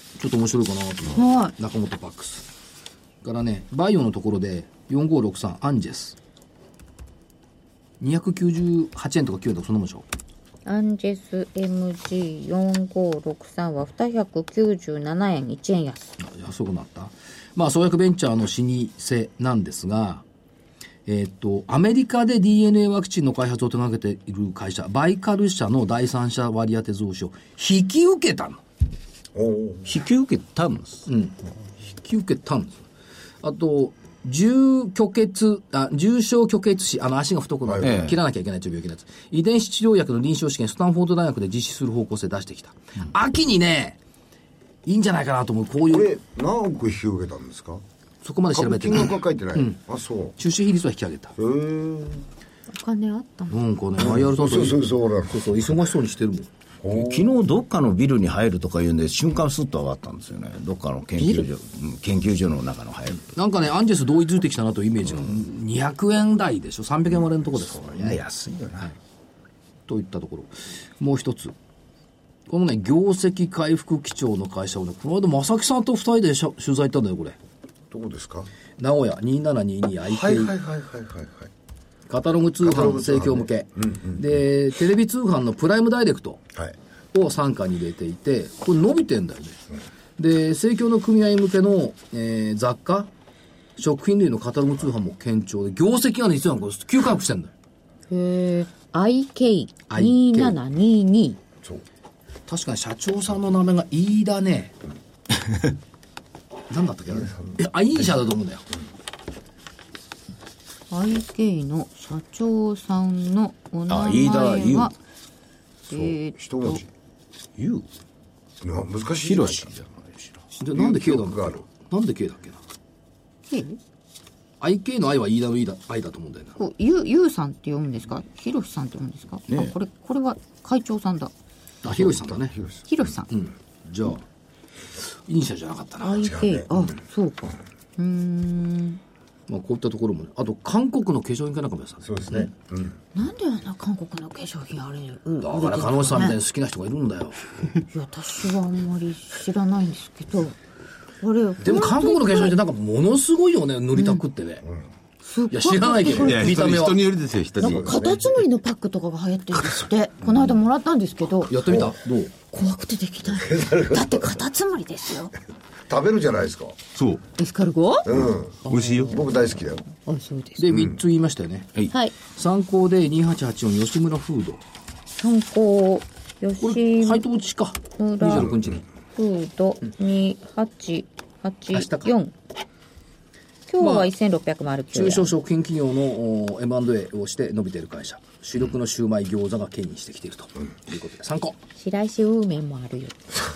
ょっと面白いかなと思って。はい。中本パックスからねバイオのところで4563アンジェス298円とか9円とかそんなもんでしょアンジェス MG4563 は297円1円安。あ安くなったまあ創薬ベンチャーの老舗なんですがえーっとアメリカで DNA ワクチンの開発を手掛けている会社バイカル社の第三者割当増資を引き受けたのおう引き受けたんです。うん、引き受けたんですよあと重虚血あ重症虚血死あの足が太くなる、はい切らなきゃいけないという病気のやつ遺伝子治療薬の臨床試験スタンフォード大学で実施する方向性出してきた、秋にねいいんじゃないかなと思うこうこいうれ、何億引き受けたんですかそこまで調べて金ない額は書いてない。あ、そう。中止比率は引き上げたへーお金あったのなんかね IR さんとそうそうそう俺らそうそう忙しそうにしてるもん昨日どっかのビルに入るとか言うんで、瞬間スッと上がったんですよね。どっかの研究所、うん研究所の中の入る。なんかねアンジェス同意づいてきたなというイメージが、200円台でしょ300円割れのとこですからね、いや、安いよな。といったところもう一つこのね業績回復基調の会社をねこの間正木さんと二人でしゃ取材行ったんだよこれどこですかは名古屋 2722IT、いはいはいはいはいはい。カタログ通カタロ販グ通販盛況向け、でテレビ通販のプライムダイレクトはい。を傘下に入れていてこれ伸びてんだよねで盛況の組合向けの、えー雑貨食品類のカタログ通販も堅調で業績がね実はこれ急回復してんだよへえ。IK2722。そう。確かに社長さんの名前が飯田ね 何だったっけあれえあいい社だと思うんだよ IK の社長さんのお名あ前飯田優は、えそうー、一文字。ゆう、な難しい。ひろしじゃないしでなんで K 記だ憶がある。なんで K だっけな IK の I は EWE だ I だと思うんだよなこうゆゆうさんって読むんですかひろしさんって読むんですか、ねえあこれこれは会長さんだあひろしさんだねひろしさん、うんじゃあイニシャルじゃなかったな、 IK、あそうかうーんまあ、こういったところもねあと韓国の化粧品かなんかもやってたんですそうですね。うん。なんであんな韓国の化粧品あれう売れてるんですだねから彼女さんみたいに好きな人がいるんだよいや私はあんまり知らないんですけどあれでも韓国の化粧本当に品ってなんかものすごいよね塗りたくってね、すっいや知らないけどいや見た人目には人によりですよ人なにんよりかカタツムリのパックとかが流行ってるんですってこの間もらったんですけどやってみたどう怖くて できないだってカタツムリですよ食べるじゃないですか。そうエスカルゴあうん。美味しいよ僕大好きだよ。そうですで3つ言いましたよね、はい参考で2884吉村フード参考これ吉配当落ちか村26日にフード明日か2884今日まあは1609中小円食品企業のお M&A をして伸びている会社主力のシューマイ餃子が牽引してきているということで参考白石運命もあるよ